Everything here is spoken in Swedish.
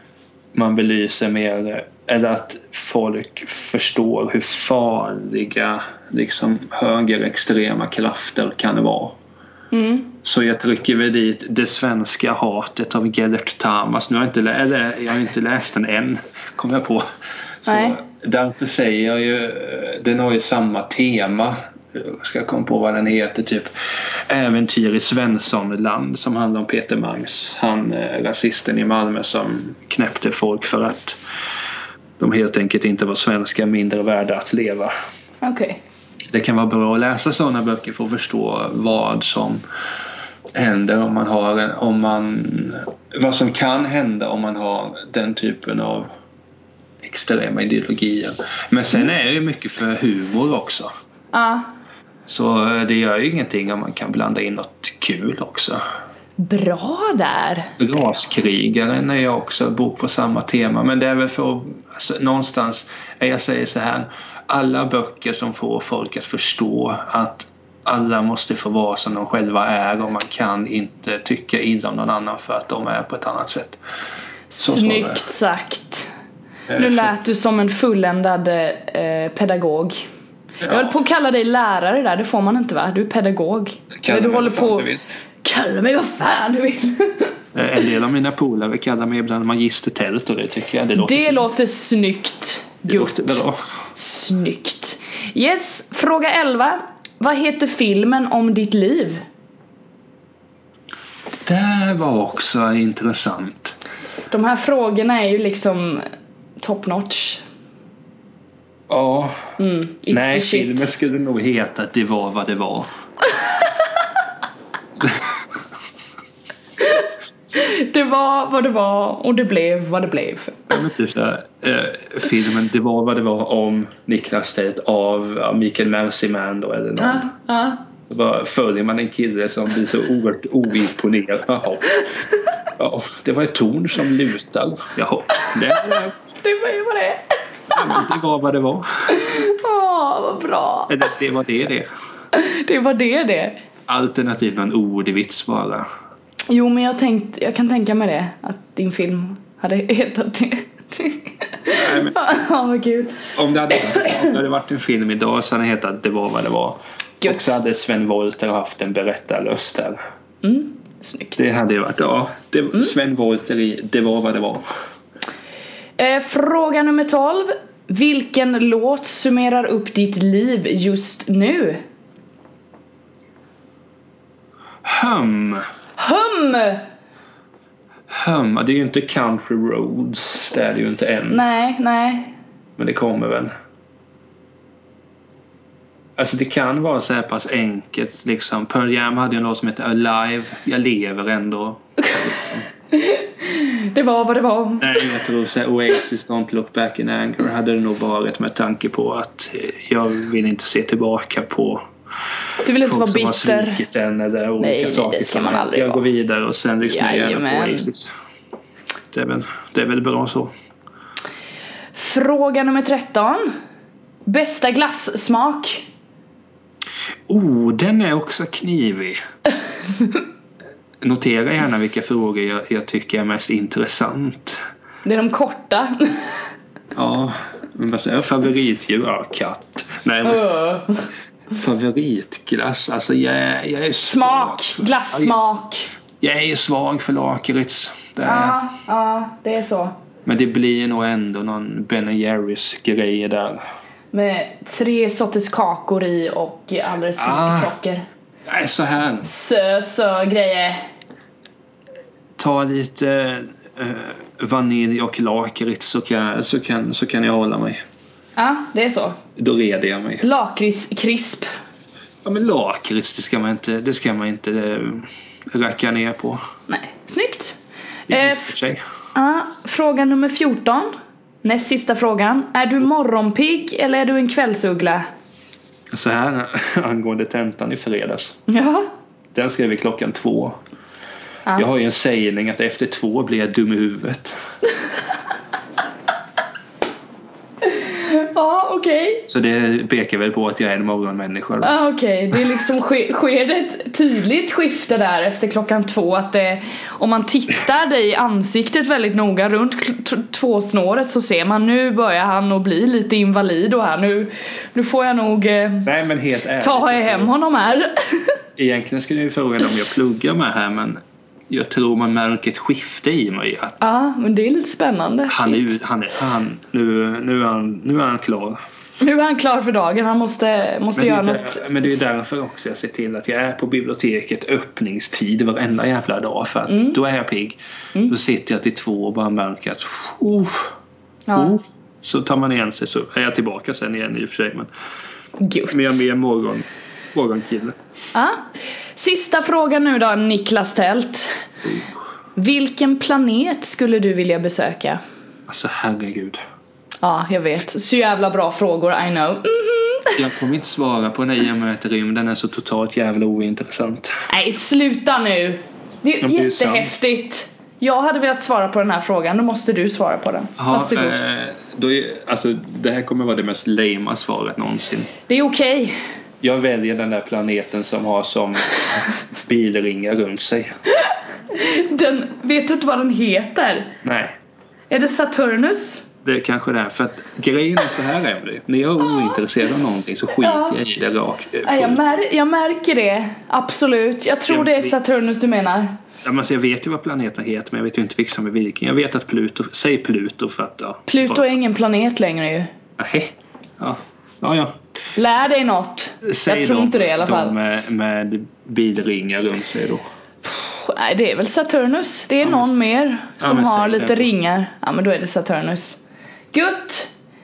man belyser mer eller att folk förstår hur farliga liksom högerextrema krafter kan vara. Mm. Så jag trycker väl dit Det svenska hatet av Gellert Tamas. Nu har jag inte, lä- eller, jag har inte läst den än, kom jag på. Så Nej. Därför säger jag ju, eh, den har ju samma tema. Jag ska komma på vad den heter, typ Äventyr i Svenssonland som handlar om Peter Mangs. Han eh, rasisten i Malmö som knäppte folk för att de helt enkelt inte var svenskar mindre värda att leva Okej. det kan vara bra att läsa sådana böcker för att förstå vad som händer om man har en, om man, vad som kan hända om man har den typen av extrema ideologier. Men sen är det ju mycket för humor också. Ja. Så eh, det gör ju ingenting om man kan blanda in något kul också. Bra där. Raskrigaren är ju också en bok på samma tema men det är väl för att alltså, någonstans, eh, jag säger så här, alla böcker som får folk att förstå att alla måste få vara som de själva är och man kan inte tycka illa om någon annan för att de är på ett annat sätt. Så står det. Snyggt sagt. Eh, Nu så- lät du som en fulländad eh, pedagog. Jag höll ja, på att kalla dig lärare där, det får man inte va? Du är pedagog. kalla du mig håller vad fan på... du vill. Kalla mig vad fan du vill. Eh, En del av mina polare kallar mig ibland magistertält och det tycker jag det låter, Det låter snyggt det låter gjort. bra. Snyggt. Yes, fråga 11. Vad heter filmen om ditt liv? Det här var också intressant. De här frågorna är ju liksom top notch. Ja, Mm, it's Nej, the shit. filmen skulle nog heta att Det var vad det var. Det var vad det var och det blev vad det blev. Ja, men typ så här, eh, filmen Det var vad det var om Niklas Tate av ja, Mikael Merciman då eller någon. Ja, ja. Så bara följer man en kille som blir så oerhört oimponerad. Jaha. Ja, det var ett torn som lutar. Jaha. Det, Det var ju vad det är. det var vad det var. Åh, vad bra. Eller det var det det. Det var det det. alternativt någon ordvits bara. Jo men jag, tänkt, jag kan tänka mig det, att din film hade hetat det. Nej, men- Ja vad kul. Om det, hade, om det hade varit en film idag så hade den hetat Det var vad det var. Gött. Och så hade Sven Wollter haft en berättarlöst där. Mm. Mm, snyggt. Det hade ju varit, ja. Det, Sven Wollter i Det var vad det var. Eh, fråga nummer 12. Vilken låt summerar upp ditt liv just nu? Hum. Hum! Hum. Ja, Det är ju inte Country Roads. Det är det ju inte än. Nej, nej. Men det kommer väl. Alltså det kan vara så här pass enkelt liksom. Pearl Jam hade ju en låt som heter Alive. Jag lever ändå. Det var vad det var. Nej, jag tror så här, Oasis Don't Look Back In Anger hade det nog varit med tanke på att eh, jag vill inte se tillbaka på Du vill inte folk vara som har bitter. svikit en eller olika Nej, nej, det saker. ska som man har hänt. aldrig Jag vara. går vidare och sen lyssnar jag gärna på Jajamän. Oasis. Det är, väl, det är väl bra så. Fråga nummer 13. Bästa glassmak? Oh, den är också knivig. Notera gärna vilka frågor jag, jag tycker är mest intressant. Det är de korta. Ja, men vad säger jag? Favoritdjur? Ja, katt. Nej, men Öh. favoritglass? Alltså jag, är- jag är svag. Smak. Glassmak. Jag är ju svag för lakrits. Det är jag. Ja, ja, det är så. Men det blir nog ändå någon Ben Jerrys grej där. Med tre sorters kakor i och alldeles för mycket Ah. socker. Nej, så här. Sö, sö grejer. Ta lite eh, vanilj och lakrits så kan, så, kan, så kan jag hålla mig. Ja, det är så. Då reder jag mig. Lakritskrisp. Ja men lakrits, det ska man inte, det ska man inte eh, racka ner på. Nej, snyggt. Det Eh, är f- för sig. ja, fråga nummer 14. Näst sista frågan. Är du morgonpigg eller är du en kvällsuggla? Så här angående tentan i fredags. Ja. Den skrev vi klockan två. Ja. Jag har ju en sägning att efter två blir jag dum i huvudet. Ja, okej. Så det pekar väl på att jag är en morgonmänniska. då. Ah, Okej, det är liksom ske, sker det ett tydligt skifte där efter klockan två att det, om man tittar dig i ansiktet väldigt noga runt kl- t- tvåsnåret så ser man nu börjar han att bli lite invalid och här nu, nu får jag nog eh, Nej men helt ärligt. ta hem honom här. Egentligen skulle jag ju fråga dig om jag pluggar med här men jag tror man märker ett skifte i mig. Att Ja, men det är lite spännande. han är, Shit. ut- han är, han, nu, nu, är han, nu är han klar. Nu är han klar för dagen, han måste, måste Men det, göra är ju något. där, men det är ju därför också jag ser till att jag är på biblioteket öppningstid varenda jävla dag. För att Mm. då är jag pigg. Då sitter jag till två och bara märker att uff, Ja. uff. Så tar man igen sig så är jag tillbaka sen igen i och för sig. Men, Gött. men jag är mer morgon, morgonkille. Ja. Sista frågan nu då, Niklas Tält. Vilken planet skulle du vilja besöka? Alltså herregud. Ja, jag vet. Så jävla bra frågor, I know. Mhm. Jag kommer inte svara på den i och med att rymden är så totalt jävla ointressant. Nej, sluta nu! Det är Men ju det är ju jättehäftigt. Jag hade velat svara på den här frågan, då måste du svara på den. Ja, Varsågod. eh, då är, alltså, det här kommer vara det mest lame svaret någonsin. Det är okej. Jag väljer den där planeten som har som bilringar runt sig. Den, vet du inte vad den heter? Nej, Är det Saturnus? det är kanske det. För att grejen är så här Emelie. När jag är ointresserad av någonting så skiter Ja. jag i det rakt. Nej, jag, mär, jag märker det. Absolut. Jag tror Jag det är vet. Saturnus du menar. Ja, men alltså, jag vet ju vad planeten heter men jag vet ju inte vilken som är vilken. Jag vet att Pluto, säg Pluto för att ja. Pluto är ingen planet längre ju. Nej. Ja. ja, ja. Lär dig något. Säg jag tror de, inte det i alla fall. De med, med bilringar runt sig då. Nej, det är väl Saturnus. Det är någon mer som men har säg det. lite ringar. Ja, men då är det Saturnus. Gött!